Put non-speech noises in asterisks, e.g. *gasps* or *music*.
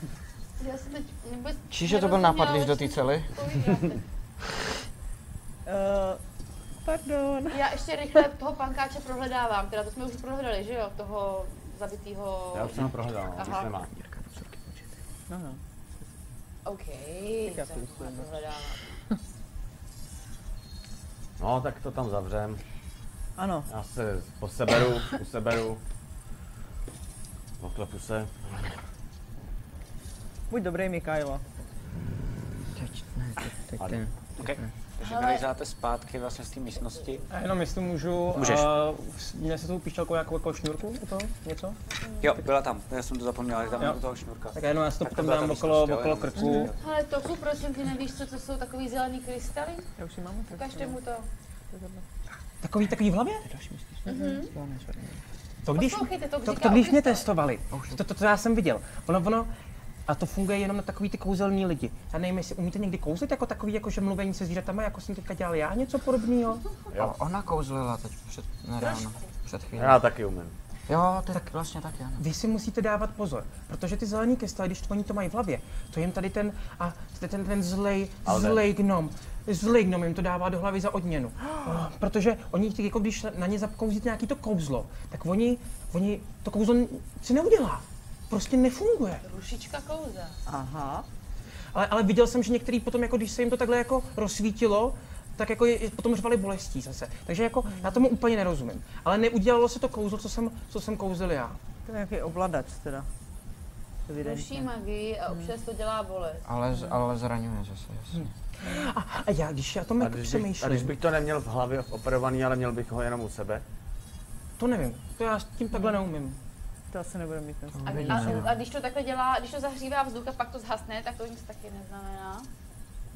Já se teď vůbec Čiže to byl nerozuměla, nápad, když do že té jsi cely? povídala. Pardon. Já ještě rychle toho pankáče prohledávám, teda to jsme už prohledali, že jo, toho zabitýho... Já už jsem ho prohledal, no, už nemám. No, no. OK, já tak to to usuneme. prohledávám. No, tak to tam zavřem. Ano. Já se poseberu, useberu. Oklepu se. Buď dobrý, Mikajlo. Ale- Okay. Mhm. Takže Hele. vylejzáte zpátky vlastně z té místnosti. A jenom jestli můžu, Můžeš. a měl jsi tou píšťalkou jako, jako šňůrku u toho? Něco? Jo, byla tam. Já jsem to zapomněl, že tam Jo. do toho šňůrka. Tak jenom já si to Tak potom byla dám ta okolo, místnost, jo, okolo jenom krku. Mhm. Ale Toku, prosím, ty nevíš, co to jsou takový zelený krystaly? Já už si mám Ukažte mu to. Takový, takový v hlavě? Mhm. To když, Poslouchejte, to to, to říká když mě testovali, to, to, to, já jsem viděl. Ono, ono, a to funguje jenom na takový ty kouzelní lidi. Já nevím, jestli umíte někdy kouzlit jako takový, jako že mluvení se zvířatama, jako jsem teďka dělal já, něco podobného? Jo. Ona kouzlila teď před, nedávno, před chvílí. Já taky umím. Jo, ty tak vlastně taky, ano. Vy si musíte dávat pozor, protože ty zelení kestaly, když to oni to mají v hlavě, to jim tady ten, a tady ten, ten zlej, Ale ne. zlej gnom, zlej gnom jim to dává do hlavy za odměnu. *gasps* Ah, Protože oni, ty jako když na ně zakouzíte nějaký to kouzlo, tak oni, oni to kouzlo si neudělá. Prostě nefunguje. Rušička kouza. Aha. Ale, ale viděl jsem, že některý potom, jako když se jim to takhle jako rozsvítilo, tak jako je, potom řvali bolestí zase. Takže jako já tomu úplně nerozumím. Ale neudělalo se to kouzlo, co jsem, co jsem kouzil já. To je nějaký ovladač teda. Ruší magii a občas to dělá bolest. Ale, z- ale zraňuje zase, jasně. Hm. A, a já, když já tom A jako když, bych, a když přemýšlím, bych to neměl v hlavě operovaný, ale měl bych ho jenom u sebe, to nevím, to já s tím takhle neumím. To asi nebude mít No. ten A, a, a, když to takhle dělá, když to zahřívá vzduch a pak to zhasne, tak to nic taky neznamená.